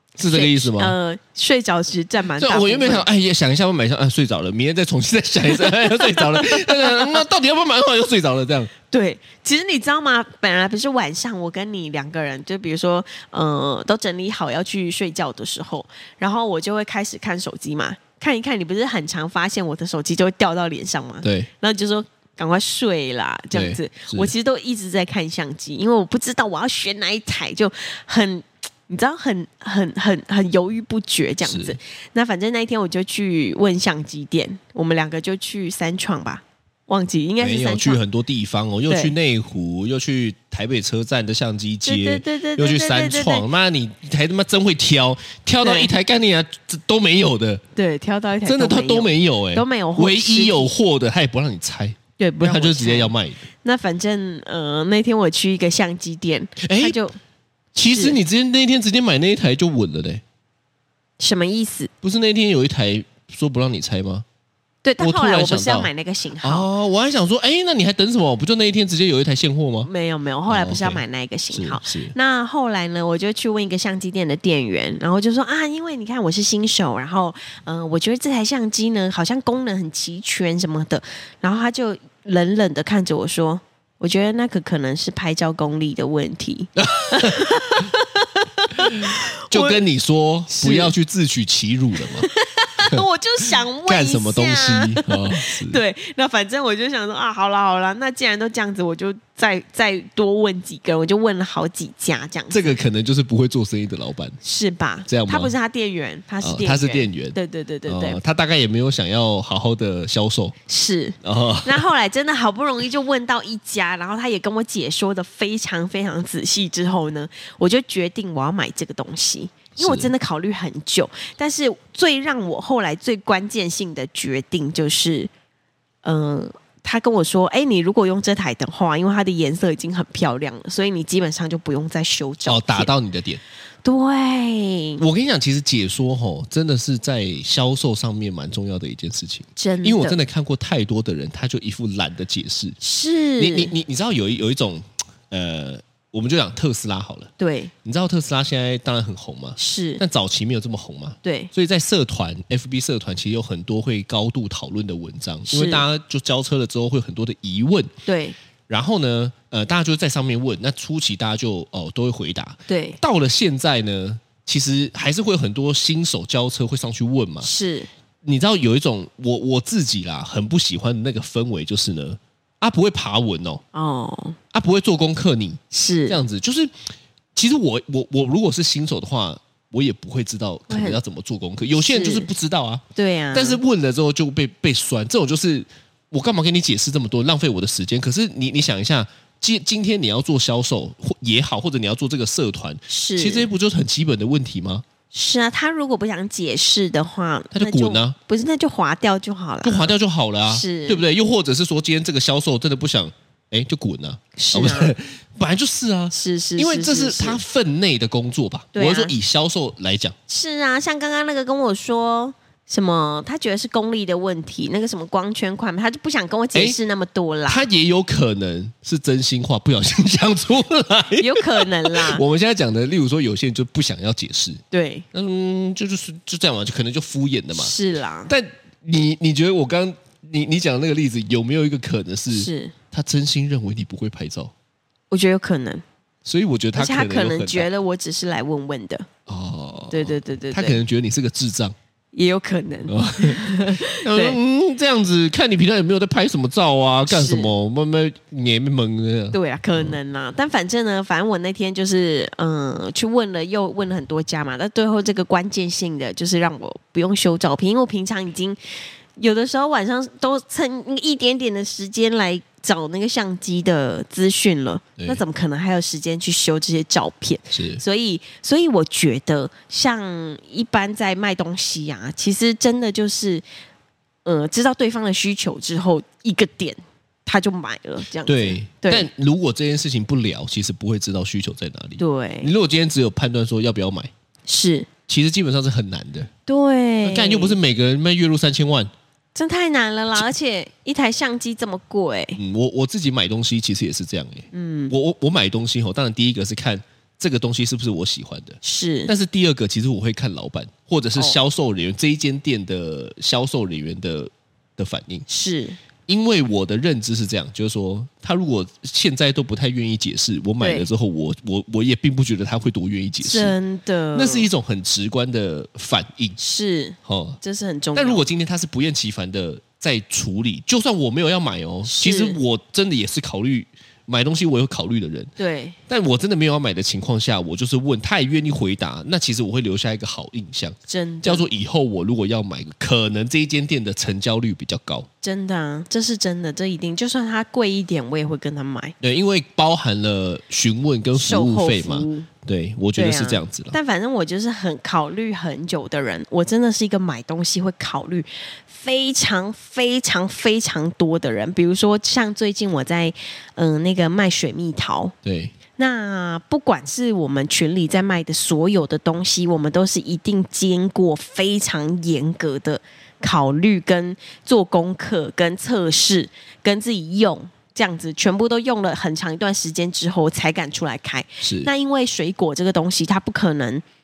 是这个意思吗？呃，睡着时占满对呃大部，分。我原本想，哎，也想一下，我买一下，啊，睡着了，明天再重新再想一下，哎，又睡 着了，哎那到底要不要买？又睡着了，这样对，其实你知道吗？本来不是晚上我跟你两个人，就比如说，呃，都整理好要去睡觉的时候，然后我就会开始看手机嘛，看一看。你不是很常发现我的手机就会掉到脸上吗？对，然后你就说赶快睡啦，这样子对。是我其实都一直在看相机，因为我不知道我要选哪一台，就很。你知道很很很很犹豫不决这样子是，那反正那一天我就去问相机店，我们两个就去三创吧，忘记应该是没有三去创，很多地方哦，又对去内湖，又去台北车站的相机街，对对对对对又去三对对对创，妈你还他妈真会挑，挑到对一台概念啊这都没有的，对，挑到一台真的都他没有都没有哎，都没有货唯实体一有货的他也不让你拆，对，不不然让他就我直接拆要卖你。那反正呃，那天我去一个相机店，诶他就其实是你直接那天直接买那一台就稳了嘞，什么意思？不是那天有一台说不让你拆吗？对，但我后突来然我不想是要到买那个型号，哦，我还想说，哎，那你还等什么？不就那一天直接有一台现货吗？没有没有，后来哦不是要 OK 买那个型是号。是，那后来呢，我就去问一个相机店的店员，然后就说啊，因为你看我是新手，然后嗯、呃我觉得这台相机呢好像功能很齐全什么的，然后他就冷冷的看着我说，我觉得那个可能是拍照功力的问 题。 就跟你说不要去自取其辱了嘛，我就想问一下，干什么东西啊？是 对，那反正我就想说啊，好啦好啦，那既然都这样子，我就再 再多问几个人，我就问了好几家这样子，这个可能就是不会做生意的老板，是吧？这样吗他不是他店员，他是哦店员，他是店员对对对对对，哦他大概也没有想要好好的销售，哦是。然后那后来真的好不容易就问到一家，然后他也跟我解说的非常非常仔细之后呢，我就决定我要买这个东西，因为我是真的考虑很久。但是最让我后来最关键性的决定就是，嗯、他跟我说：“哎，你如果用这台的话，因为它的颜色已经很漂亮了，所以你基本上就不用再修照哦片。打到你的点。对，我跟你讲，其实解说吼，真的是在销售上面蛮重要的一件事情，真的，因为我真的的看过太多的人，他就一副懒得解释。是你你你你知道有一有一种呃，我们就讲特斯拉好了，对你知道特斯拉现在当然很红嘛，是但早期没有这么红嘛，对所以在社团 FB 社团其实有很多会高度讨论的文章，是因为大家就交车了之后会有很多的疑问，对然后呢，呃，大家就在上面问，那初期大家就哦都会回答，对到了现在呢，其实还是会有很多新手交车会上去问嘛，是你知道有一种我我自己啦很不喜欢的那个氛围就是呢，啊不会爬文哦，哦啊不会做功课你是这样子，就是其实我我我如果是新手的话。我也不会知道可能要怎么做功课，有些人就是是不知道啊。对啊，但是问了之后就被被酸，这种就是我干嘛跟你解释这么多，浪费我的时间。可是你你想一下，今今天你要做销售或也好，或者你要做这个社团，是其实这些不就是很基本的问题吗？是啊，他如果不想解释的话，他就那滚啊！不是，那就划掉就好了就。划掉就好了啊，是对不对？又或者是说，今天这个销售真的不想，哎，就滚啊！是啊不啊，是，本来就是啊。 是是，因为这是是他分内的工作吧，对啊我是说以销售来讲，是啊，像刚刚那个跟我说。什么？他觉得是功力的问题，那个什么光圈快门，他就不想跟我解释那么多啦，他也有可能是真心话不小心讲出 来。有可能啦。哎 我们现在讲的，例如说有些人就不想要解释，对，嗯，就就是就这样嘛，就可能就敷衍的嘛。是啦，但你你觉得我刚你你讲的那个例子有没有一个可能是是，他真心认为你不会拍照？我觉得有可能，所以我觉得而他且他可可能有能很觉大得我只是来问问的，哦，对对对对他可对，能觉得你是个智障。也有可能，他说嗯，这样子看你平常有没有在拍什么照啊，干什么，慢慢黏蒙的。对啊，嗯可能啦。但反正呢，反正我那天就是嗯，去问了又问了很多家嘛，但最后这个关键性的就是让我不用修照片，因为我平常已经有的时候晚上都趁一点点的时间来找那个相机的资讯了，对那怎么可能还有时间去修这些照片？是所以，所以我觉得，像一般在卖东西啊，其实真的就是，呃，知道对方的需求之后，一个点他就买了，这样子对，对但如果这件事情不聊，其实不会知道需求在哪里。你对，如果今天只有判断说要不要买，是，其实基本上是很难的。对，干又不是每个人卖月入三千万，真太难了啦，而且一台相机这么贵，嗯，我我自己买东西其实也是这样哎、嗯，我我我买东西吼，当然第一个是看这个东西是不是我喜欢的，是但是第二个其实我会看老板或哦者是销售人员、这一间店的销售人员的的反应，是因为我的认知是这样，就是说他如果现在都不太愿意解释，我买了对之后，我我我也并不觉得他会多愿意解释，真的，那是一种很直观的反应是，哦。这是很重要。但如果今天他是不厌其烦的在处理，就算我没有要买哦，是其实我真的也是考虑买东西，我有考虑的人。对但我真的没有要买的情况下，我就是问，他也愿意回答，那其实我会留下一个好印象，真的叫做以后我如果要买，可能这一间店的成交率比较高。真的啊，这是真的，这一定，就算它贵一点，我也会跟他买。对，因为包含了询问跟服售务后费服嘛，务，对，我觉得对是啊这样子了。但反正我就是很考虑很久的人，我真的是一个买东西会考虑非常非常非常多的人。比如说，像最近我在嗯、呃那个卖水蜜桃，对，那不管是我们群里在卖的所有的东西，我们都是一定经过非常严格的考虑、跟做功课、跟测试、跟自己用。这样子全部都用了很长一段时间之后，才敢出来开。是，那因为水果这个东西，它不可能，